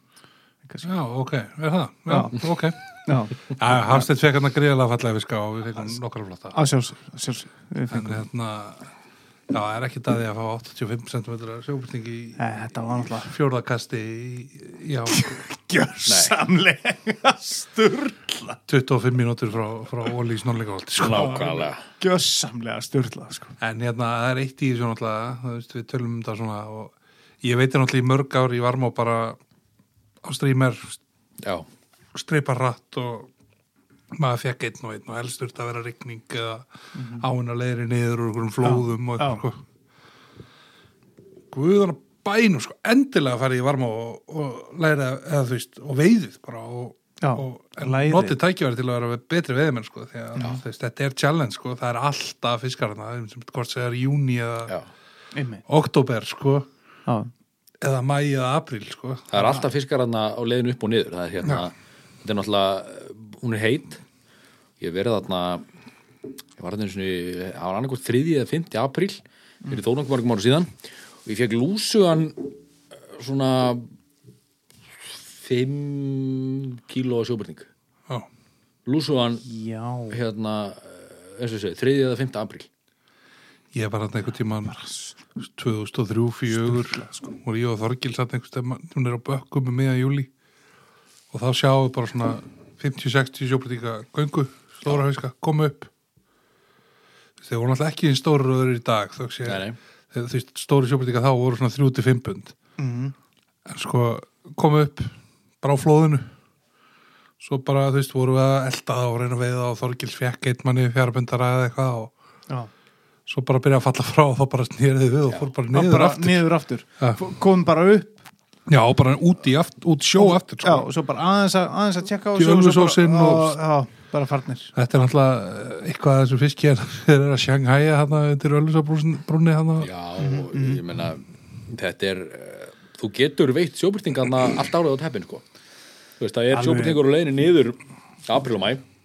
kannski, Já, ok, er það? Já, ok. já, Já, Hafsteinn fekk hann að gríðlega fallega fiska og við fekkum nokkra flotta. að sjálfs, sjálfs eh, við En fengum. hérna, já, það er ekki dæði að fá 85 cm sjóbyrting í Nei, Eh, þetta var náttúrulega fjórðakasti í, já, gjörsamlega sturla 25 mínútur frá, frá Óli í snónleikaholti, sko. Nákvæmlega gjörsamlega sturla sko. En hérna, það er eitt í þessu náttúrulega, þú veist, við tölum um þetta svona og ég veit náttúrulega í mörg ár, ég var má bara á streamer, Já, streipa rætt og maður fekk einn og einn og helst þurft að vera rigning eða mm -hmm. áinna leiðri niður úr einhverjum flóðum og Mhm. já. eitthvað, sko. Guðan að bænum, sko, endilega farið í varma og, og læra, eða þú veist, og veiðið bara og, Já, og en lærið. notið tækjafæri til að vera betri veiðimenn, sko, því að þú veist, þetta er challenge, sko, það er alltaf fiskarna, sem- hvort sem það er í júni eða já einmitt oktober sko já, eða mæ eða apríl sko Það er alltaf fiskar hana á leiðinu upp og niður það er hérna, þetta er náttúrulega hún er heit ég hef verið þarna ég var þarna einu sinni, það var annarkoð 3. eða 5. apríl fyrir þó nokkuð margum ára síðan og ég fekk lúsugan eh, svona 5 kíló sjóbyrning Já. lúsugan já, hérna eh, eins og ég segi, 3. eða 5. apríl ég var hann einhver tíma 2003 fjögur sko. og ég og Þorgil satt einhvers tíma hún er á bökkum með miða júli og þá sjáum við bara svona 50-60 sjóbritíka göngu stóra hauska, koma upp þeir voru náttúrulega ekki einn stóru röður í dag þó sé Nei, nei. þeir, þeir stóri sjóbritíka þá voru svona 3-5 pund Mhm. en sko kom upp bara á flóðinu svo bara, þú veist, vorum við að elda það og reyna að veiða og Þorgils fekk einn manni fjárbundara eða eitthvað og Já. svo bara byrja að falla frá og þá bara snýrði við og fór bara Niður, niður bara, aftur niður aftur. Ja. Komum bara upp já, og bara út í aftur, út sjó aftur já, sko. og svo bara aðeins að, aðeins að tjekka á Djöfulsósinn þessu og svo bara- og- Já, bara farnir. þetta er náttúrulega eh, eitthvað að þessu fiski er þeir eru að sjanghæja hann undir Öllusabrúnni hann Já, og ég meina þetta er, eh, þú getur veitt sjóbyrtingarna allt árið á teppin sko. þú veist, það er sjóbyrtingur á leiðinu niður april og mæ